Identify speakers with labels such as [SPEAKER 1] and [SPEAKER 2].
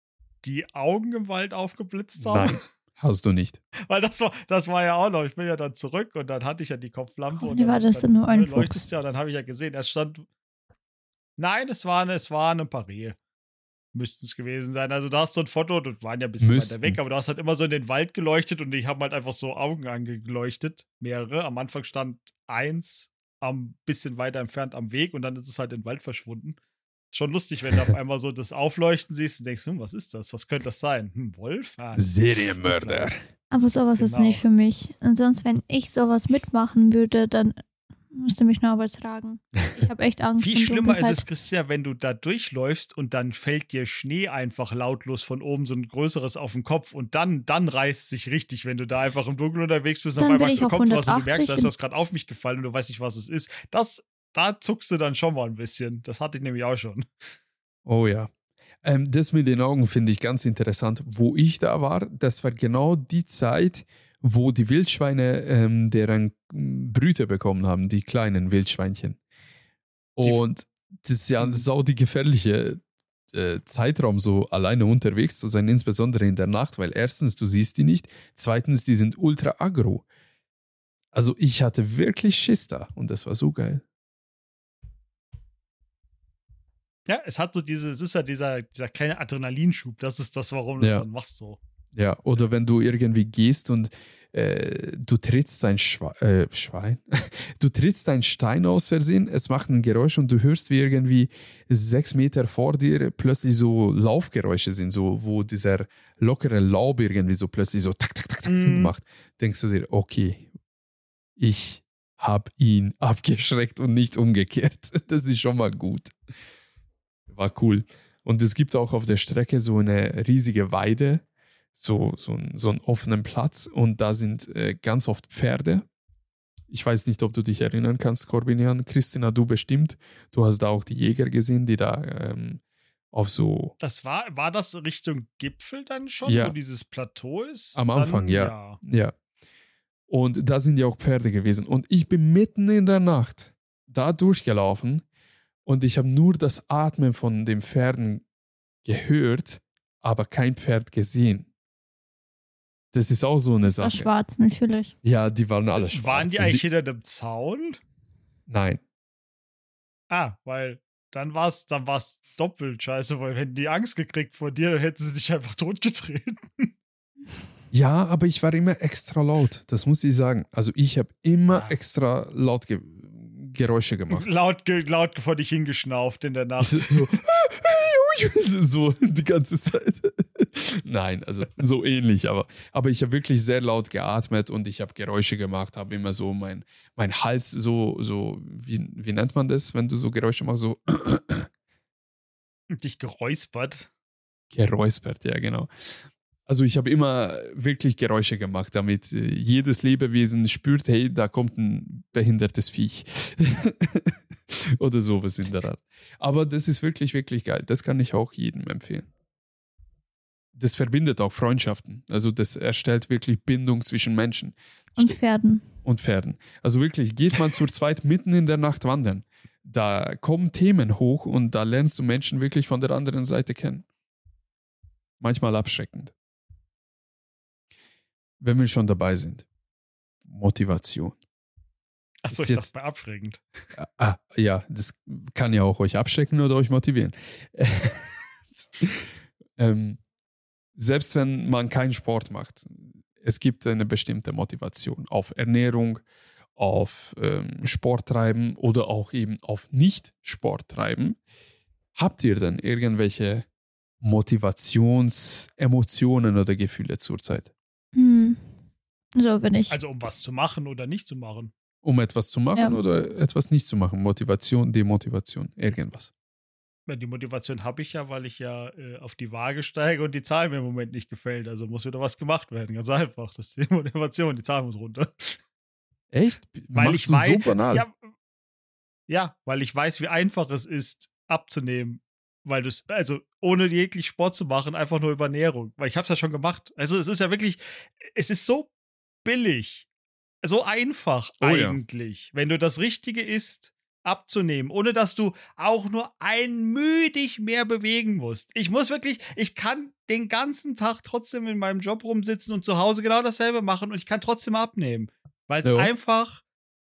[SPEAKER 1] die Augen im Wald aufgeblitzt haben?
[SPEAKER 2] Nein, hast du nicht.
[SPEAKER 1] Weil das war, das war ja auch noch. Ich bin ja dann zurück und dann hatte ich ja die Kopflampe.
[SPEAKER 3] Hoffentlich
[SPEAKER 1] und dann,
[SPEAKER 3] war das
[SPEAKER 1] dann
[SPEAKER 3] dann nur ein
[SPEAKER 1] leuchtest
[SPEAKER 3] Fuchs.
[SPEAKER 1] Ja, dann habe ich ja gesehen, er stand. Nein, es war, eine- es war eine Paris. Müssten es gewesen sein. Also da hast du ein Foto, das waren ja ein bisschen
[SPEAKER 2] Müssten.
[SPEAKER 1] weiter weg, aber du hast halt immer so in den Wald geleuchtet und ich habe halt einfach so Augen angeleuchtet. Mehrere. Am Anfang stand eins am bisschen weiter entfernt am Weg und dann ist es halt in den Wald verschwunden. Schon lustig, wenn du auf einmal so das Aufleuchten siehst und denkst, hm, was ist das? Was könnte das sein? Hm, Wolf? Ah,
[SPEAKER 2] Serienmörder.
[SPEAKER 3] Aber sowas ist
[SPEAKER 1] Genau.
[SPEAKER 3] nicht für mich. Und sonst, wenn ich sowas mitmachen würde, dann müsste mich Norbert tragen. Ich habe echt Angst
[SPEAKER 1] Viel schlimmer ist es, Christian, wenn du da durchläufst und dann fällt dir Schnee einfach lautlos von oben so ein größeres auf den Kopf und dann, dann reißt sich richtig, wenn du da einfach im Dunkeln unterwegs bist und
[SPEAKER 3] Dann
[SPEAKER 1] auf einmal
[SPEAKER 3] auf
[SPEAKER 1] kommt was und du
[SPEAKER 3] 180
[SPEAKER 1] merkst, da ist
[SPEAKER 3] und-
[SPEAKER 1] was gerade auf mich gefallen und du weißt nicht, was es ist. Das, da zuckst du dann schon mal ein bisschen. Das hatte ich nämlich auch schon.
[SPEAKER 2] Oh ja. Ähm, das mit den Augen finde ich ganz interessant. Wo ich da war, das war genau die Zeit, wo die Wildschweine ähm, deren Brüte bekommen haben, die kleinen Wildschweinchen. Und das ist ja
[SPEAKER 1] Mhm.
[SPEAKER 2] sau die gefährliche äh, Zeitraum, so alleine unterwegs zu sein, insbesondere in der Nacht, weil erstens, du siehst die nicht, zweitens, die sind ultra aggro. Also ich hatte wirklich Schiss da und das war so geil.
[SPEAKER 1] Ja, es hat so diese, es ist ja dieser, dieser kleine Adrenalinschub. Das ist das, warum du es
[SPEAKER 2] Ja.
[SPEAKER 1] dann machst so.
[SPEAKER 2] Ja, oder wenn du irgendwie gehst und äh, du trittst ein Schwe äh, Schwein, du trittst ein Stein aus Versehen, es macht ein Geräusch und du hörst, wie irgendwie sechs Meter vor dir plötzlich so Laufgeräusche sind, so wo dieser lockere Laub irgendwie so plötzlich so tak, tak, tak, tak
[SPEAKER 1] Mhm.
[SPEAKER 2] macht. Denkst du dir, okay, ich habe ihn abgeschreckt und nicht umgekehrt. Das ist schon mal gut. War cool. Und es gibt auch auf der Strecke so eine riesige Weide, so, so, so einen offenen Platz und da sind äh, ganz oft Pferde. Ich weiß nicht, ob du dich erinnern kannst, Corbinian. Christina, du bestimmt. Du hast da auch die Jäger gesehen, die da ähm, auf so
[SPEAKER 1] Das war, war das Richtung Gipfel dann schon,
[SPEAKER 2] Ja.
[SPEAKER 1] wo dieses Plateau ist?
[SPEAKER 2] Am
[SPEAKER 1] Dann,
[SPEAKER 2] Anfang, ja. Ja. Und da sind ja auch Pferde gewesen. Und ich bin mitten in der Nacht da durchgelaufen und ich habe nur das Atmen von den Pferden gehört, aber kein Pferd gesehen. Das ist auch so eine
[SPEAKER 3] Das war
[SPEAKER 2] Sache.
[SPEAKER 3] schwarz, natürlich.
[SPEAKER 2] Ja, die waren alle schwarz.
[SPEAKER 1] Waren die eigentlich hinter dem Zaun?
[SPEAKER 2] Nein.
[SPEAKER 1] Ah, weil dann war's, dann war's doppelt scheiße, weil hätten die Angst gekriegt vor dir, dann hätten sie dich einfach totgetreten.
[SPEAKER 2] Ja, aber ich war immer extra laut, das muss ich sagen. Also ich habe immer extra laut ge Geräusche gemacht.
[SPEAKER 1] laut, ge laut vor dich hingeschnauft in der Nacht.
[SPEAKER 2] So, so die ganze Zeit. Nein, also so ähnlich, aber, aber ich habe wirklich sehr laut geatmet und ich habe Geräusche gemacht, habe immer so mein, mein Hals so, so wie, wie nennt man das, wenn du so Geräusche machst, so
[SPEAKER 1] Dich geräuspert.
[SPEAKER 2] geräuspert, ja genau. Also ich habe immer wirklich Geräusche gemacht, damit äh, jedes Lebewesen spürt, hey, da kommt ein behindertes Viech. Oder sowas in der Art. Aber das ist wirklich, wirklich geil. Das kann ich auch jedem empfehlen. Das verbindet auch Freundschaften. Also das erstellt wirklich Bindung zwischen Menschen
[SPEAKER 3] Und Pferden.
[SPEAKER 2] und Pferden. Also wirklich, geht man zur zweit mitten in der Nacht wandern. Da kommen Themen hoch und da lernst du Menschen wirklich von der anderen Seite kennen. Manchmal abschreckend. Wenn wir schon dabei sind. Motivation.
[SPEAKER 1] Achso,
[SPEAKER 2] Ist
[SPEAKER 1] ich
[SPEAKER 2] jetzt-
[SPEAKER 1] dachte mal abschreckend.
[SPEAKER 2] Ah, ja, das kann ja auch euch abschrecken oder euch motivieren. ähm, selbst wenn man keinen Sport macht, es gibt eine bestimmte Motivation auf Ernährung, auf ähm, Sport treiben oder auch eben auf Nicht-Sport treiben. Habt ihr denn irgendwelche Motivationsemotionen oder Gefühle zurzeit?
[SPEAKER 3] Hm. So, wenn ich.
[SPEAKER 1] Also um was zu machen oder nicht zu machen.
[SPEAKER 2] Um etwas zu machen
[SPEAKER 3] Ja.
[SPEAKER 2] oder etwas nicht zu machen? Motivation, Demotivation, irgendwas.
[SPEAKER 1] Ja, Die Motivation habe ich ja, weil ich ja äh, auf die Waage steige und die Zahl mir im Moment nicht gefällt. Also muss wieder was gemacht werden. Ganz einfach. Das ist die Motivation. Die Zahl muss runter.
[SPEAKER 2] Echt?
[SPEAKER 1] Weil
[SPEAKER 2] Machst
[SPEAKER 1] ich
[SPEAKER 2] du
[SPEAKER 1] weiß-
[SPEAKER 2] so banal?
[SPEAKER 1] Ja, ja, weil ich weiß, wie einfach es ist, abzunehmen. Weil du es, also ohne jeglich Sport zu machen, einfach nur über Ernährung. Weil ich habe es ja schon gemacht. Also es ist ja wirklich, es ist so billig, so einfach
[SPEAKER 2] Oh ja.
[SPEAKER 1] eigentlich, wenn du das Richtige isst, abzunehmen, ohne dass du auch nur ein müdig mehr bewegen musst. Ich muss wirklich, ich kann den ganzen Tag trotzdem in meinem Job rumsitzen und zu Hause genau dasselbe machen und ich kann trotzdem abnehmen. Weil es
[SPEAKER 2] Ja.
[SPEAKER 1] einfach